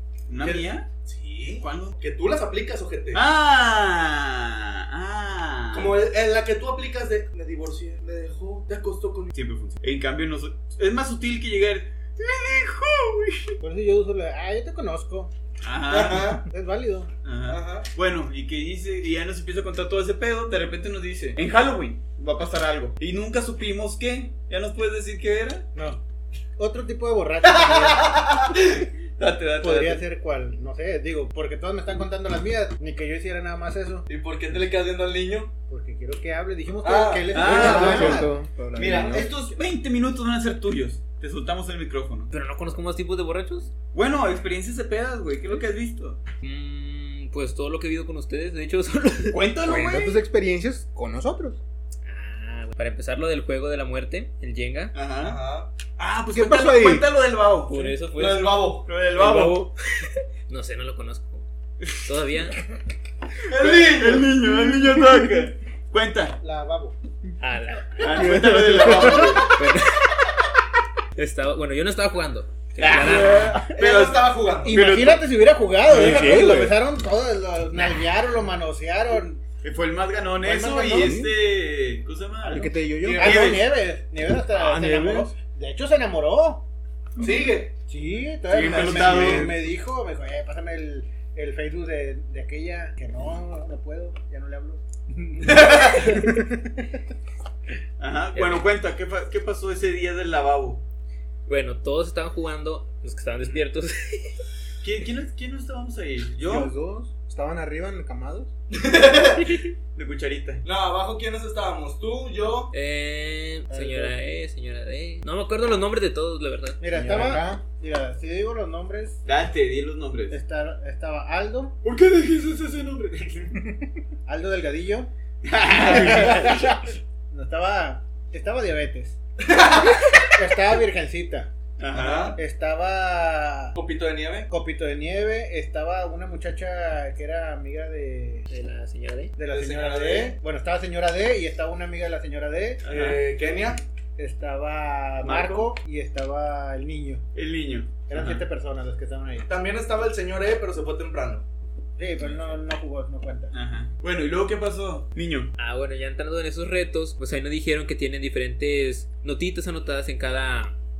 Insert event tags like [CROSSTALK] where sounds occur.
¿Una ¿Qué? mía? Sí. ¿Cuándo? Que tú las aplicas, ojete. ¡Ah! ¡Ah! Como el- en la que tú aplicas de me divorcié, me dejó, te acostó con Siempre funciona. En cambio, no so- es más sutil que llegar. Por eso yo uso la. Ah, yo te conozco. Ajá, Ajá, Es válido. ajá. ajá. Bueno, y que dice, y ya nos empieza a contar todo ese pedo. De repente nos dice: En Halloween va a pasar algo. Y nunca supimos qué. ¿Ya nos puedes decir qué era? No. Otro tipo de borracho [LAUGHS] también Date, date. podría date. ser cual, no sé, digo, porque todos me están contando las mías, ni que yo hiciera nada más eso, ¿Y por qué te le quedas viendo al niño? porque quiero que hable, dijimos Ah, que él es ah, Ah, ah, cierto. Mira, estos 20 minutos van a ser tuyos. Te soltamos el micrófono. Pero no conozco más tipos de borrachos. Bueno, experiencias de pedas, güey. ¿Qué es lo que has visto? Mm, pues todo lo que he vivido con ustedes. De hecho, [LAUGHS] solo. Cuéntalo, Cuenta güey. tus experiencias con nosotros. Ah, para empezar, lo del juego de la muerte, el Jenga. Ajá. Ajá. Ah, pues ¿Qué cuéntalo, pasó ahí? cuéntalo del babo. Por eso fue. Lo del babo. Lo del el babo. babo. No sé, no lo conozco. Todavía. El niño, el niño, el niño toca. Cuenta. La [LAUGHS] babo. A la- Ah, cuéntalo del babo. Estaba, bueno, yo no estaba jugando. Ah. Pero estaba jugando. [LAUGHS] Imagínate si hubiera jugado, Sí, déjate, sí, lo güey. besaron todo, lo nalguearon, lo manosearon. Fue el más ganón Fue el eso más y ganón. este. ¿Cómo se llama? ¿El que te digo yo? Mira. Ah, no, Nieves. Nieves, Nieves hasta Ah, se enamoró. Nieves. De hecho se enamoró. Sigue. Sí, Sí, todavía me- pelotado. me, me dijo, me dijo, eh, pásame el, el Facebook de, de aquella que no, no puedo, ya no le hablo. Ajá. Bueno, cuenta, ¿qué, fa- qué pasó ese día del lavabo? Bueno, todos estaban jugando, los que estaban despiertos. [LAUGHS] ¿Quién, quién, quién no estábamos ahí? Los ¿Yo? dos estaban arriba en camados. De cucharita. No, abajo quiénes estábamos. Tú, yo. Eh, señora E, señora D. No me acuerdo los nombres de todos, la verdad. Mira, Señora estaba, acá. mira, si digo los nombres, Date, Ah, di los nombres. está- estaba Aldo, ¿Por qué dijiste ese nombre? Aldo Delgadillo. No, estaba. Estaba diabetes. estaba virgencita. Ajá. Estaba. Copito de nieve. Copito de nieve. Estaba una muchacha que era amiga de. De la señora D. De la De señora, señora D. D. Bueno, estaba señora D y estaba una amiga de la señora D. Ajá. Eh, Kenia. Estaba Marco. Marco y estaba el niño. El niño. Eran Ajá. siete personas las que estaban ahí. Sí, También estaba el señor E, pero se fue temprano. pero no, no jugó, no cuenta. Ajá. Bueno, ¿y luego qué pasó? Niño. Ah, bueno, ya entrando en esos retos, pues ahí nos dijeron que tienen diferentes notitas anotadas en cada